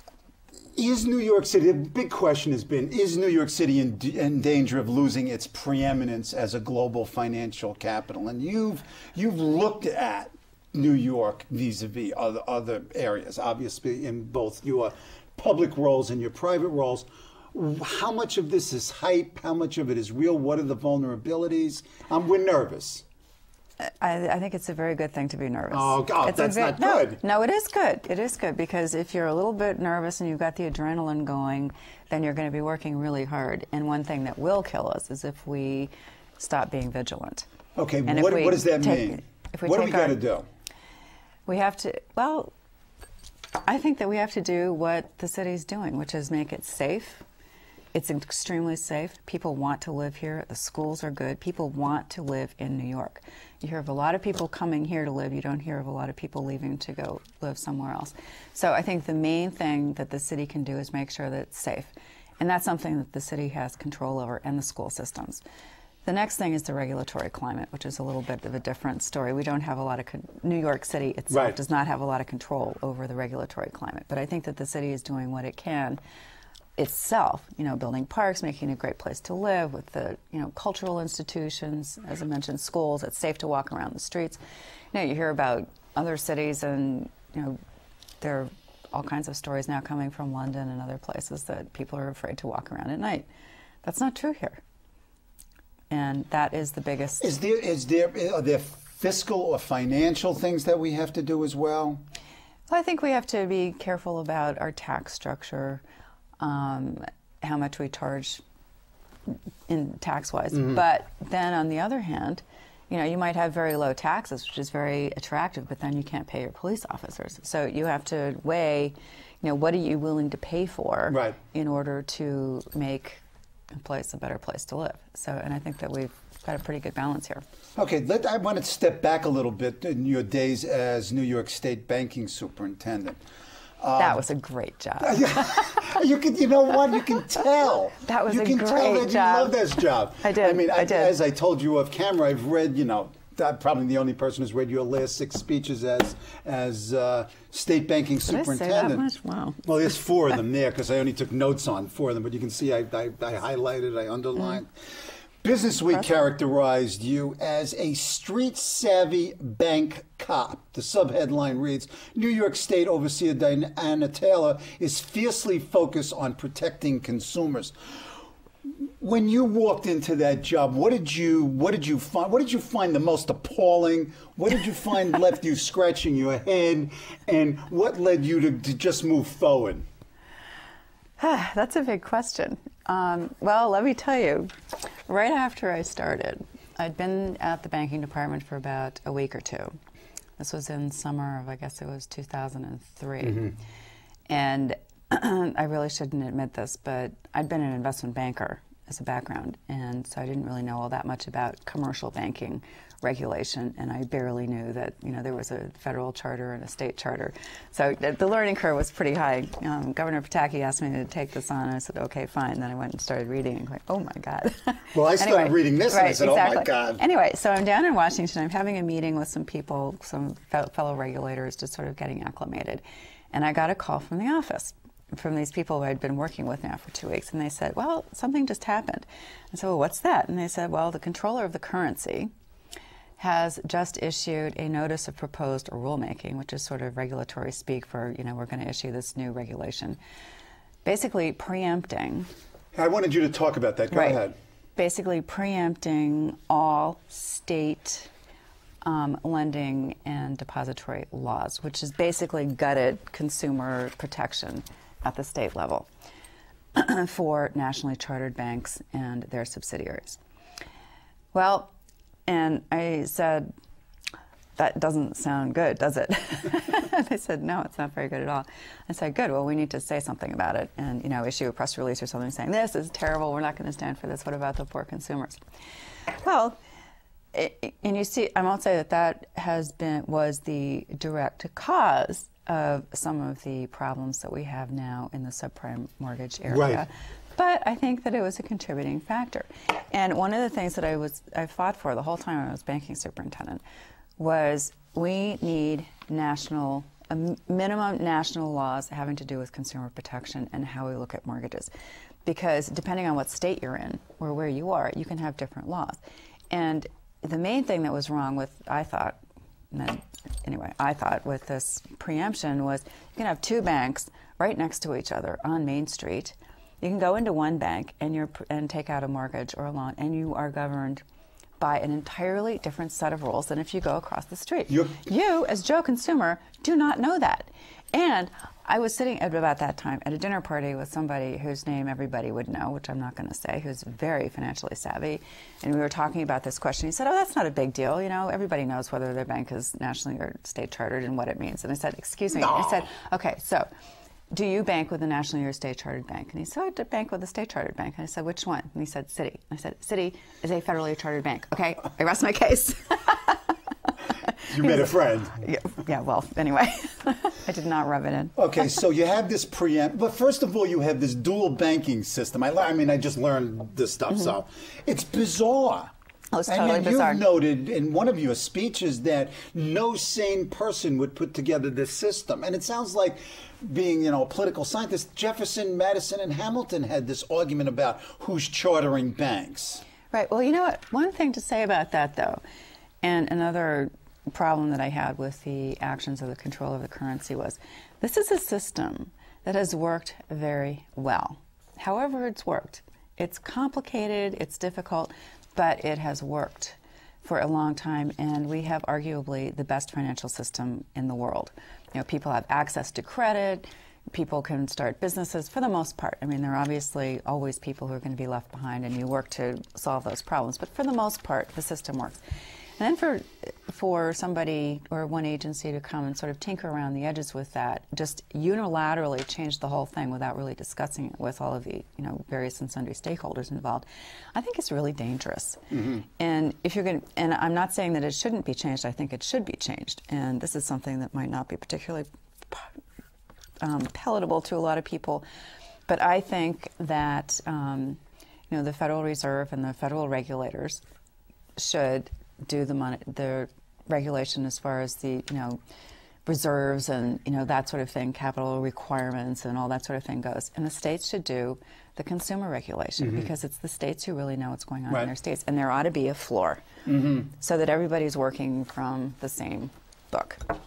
Is New York City, the big question has been, is New York City in, in danger of losing its preeminence as a global financial capital? And you've, you've looked at New York vis-a-vis other, other areas, obviously in both your public roles and your private roles. How much of this is hype? How much of it is real? What are the vulnerabilities? Um, we're nervous. I, I think it's a very good thing to be nervous. Oh, God, It's that's ve- not no, good. No, it is good. It is good because if you're a little bit nervous and you've got the adrenaline going, then you're going to be working really hard. And one thing that will kill us is if we stop being vigilant. Okay, And what, what does that take- mean? if we What do we got to do? We have to, well, I think that we have to do what the city's doing, which is make it safe. It's extremely safe. People want to live here. The schools are good. People want to live in New York. You hear of a lot of people coming here to live. You don't hear of a lot of people leaving to go live somewhere else. So I think the main thing that the city can do is make sure that it's safe. And that's something that the city has control over and the school systems. The next thing is the regulatory climate, which is a little bit of a different story. We don't have a lot of con- New York City itself Right. does not have a lot of control over the regulatory climate, but I think that the city is doing what it can itself. You know, building parks, making a great place to live, with the you know cultural institutions, as I mentioned, schools. It's safe to walk around the streets. You know, you hear about other cities, and you know, there are all kinds of stories now coming from London and other places that people are afraid to walk around at night. That's not true here and that is the biggest. Is there is there are there fiscal or financial things that we have to do as well? Well, I think we have to be careful about our tax structure, um, how much we charge in tax wise. But then on the other hand, you know, you might have very low taxes, which is very attractive, but then you can't pay your police officers. So you have to weigh, you know, what are you willing to pay for Right. in order to make a place a better place to live. So, and I think that we've got a pretty good balance here. Okay, let, I want to step back a little bit in your days as New York State banking superintendent. That was a great job. you can, you know what? You can tell. That was you a can tell great that job. you love this job. I did, I mean, I did. as I told you off camera, I've read. You know, I'm probably the only person who's read your last six speeches as as uh, state banking Did I say that superintendent. much? Wow. Well, there's four of them there because I only took notes on four of them, but you can see I, I, I highlighted, I underlined. Business Week characterized you as a street savvy bank cop. The subheadline reads New York State Overseer Diana Taylor is fiercely focused on protecting consumers. When you walked into that job, what did you what did you find what did you find the most appalling? What did you find left you scratching your head? And what led you to, to just move forward? That's a big question. Um, well, let me tell you, right after I started, I'd been at the banking department for about a week or two. This was in summer of, I guess it was 2003. And mm-hmm. I really shouldn't admit this, but I'd been an investment banker as a background, and so I didn't really know all that much about commercial banking regulation, and I barely knew that you know there was a federal charter and a state charter. So the, learning curve was pretty high. Um, Governor Pataki asked me to take this on, and I said, "Okay, fine." Then I went and started reading, and going, "Oh my God!" Well, I started reading this, and I right, said, "Oh, my. God." Anyway, so I'm down in Washington. I'm having a meeting with some people, some fellow regulators, just sort of getting acclimated, and I got a call from the office from these people who I'd been working with now for two weeks, and they said, "Well, something just happened." I said, "Well, what's that?" And they said, "Well, the comptroller of the currency." has just issued a notice of proposed rulemaking, which is sort of regulatory speak for, you know, we're going to issue this new regulation, basically preempting. I wanted you to talk about that. Go right, ahead. Basically preempting all state um, lending and depository laws, which has basically gutted consumer protection at the state level for nationally chartered banks and their subsidiaries. Well, and I said, that doesn't sound good, does it? they said, no, it's not very good at all. I said, good, well, we need to say something about it and, you know, issue a press release or something saying, this is terrible, we're not going to stand for this, what about the poor consumers? Well, it, and you see, I won't say that that has been, was the direct cause of some of the problems that we have now in the subprime mortgage area. Right. But I think that it was a contributing factor. And one of the things that I was I fought for the whole time I was banking superintendent was we need national minimum national laws having to do with consumer protection and how we look at mortgages. Because depending on what state you're in or where you are, you can have different laws. And the main thing that was wrong with I thought and then anyway, I thought with this preemption was you can have two banks right next to each other on Main Street. You can go into one bank and you're and take out a mortgage or a loan, and you are governed by an entirely different set of rules than if you go across the street. You, as Joe consumer, do not know that. And I was sitting at about that time at a dinner party with somebody whose name everybody would know, which I'm not going to say, who's very financially savvy. And we were talking about this question. He said, Oh, that's not a big deal. You know, everybody knows whether their bank is nationally or state chartered and what it means. And I said, Excuse me. I said, Okay, so do you bank with a nationally or state chartered bank? And he said, oh, I bank with a state chartered bank. And I said, Which one? And he said, Citi. And I said, Citi is a federally chartered bank. Okay, I rest my case. You made a friend. yeah, yeah, well, anyway, I did not rub it in. Okay, so you have this preempt, but first of all, you have this dual banking system. I, I mean, I just learned this stuff, so Mm-hmm. it's bizarre. It was and totally you've noted in one of your speeches that no sane person would put together this system. And it sounds like being, you know, a political scientist, Jefferson, Madison, and Hamilton had this argument about who's chartering banks. Right. Well, you know what? One thing to say about that, though, and another problem that I had with the actions of the control of the currency was this is a system that has worked very well. However, it's worked. It's complicated, it's difficult, but it has worked for a long time, and we have arguably the best financial system in the world. You know, people have access to credit, people can start businesses for the most part. I mean, there are obviously always people who are going to be left behind, and you work to solve those problems, but for the most part, the system works. And then for for somebody or one agency to come and sort of tinker around the edges with that, just unilaterally change the whole thing without really discussing it with all of the you know various and sundry stakeholders involved, I think it's really dangerous. Mm-hmm. And if you're going, and I'm not saying that it shouldn't be changed. I think it should be changed. And this is something that might not be particularly um, palatable to a lot of people, but I think that um, you know the Federal Reserve and the federal regulators should do the money, the regulation as far as the you know reserves and you know that sort of thing, capital requirements and all that sort of thing goes. And the states should do the consumer regulation mm-hmm. because it's the states who really know what's going on right. in their states, and there ought to be a floor mm-hmm. so that everybody's working from the same book.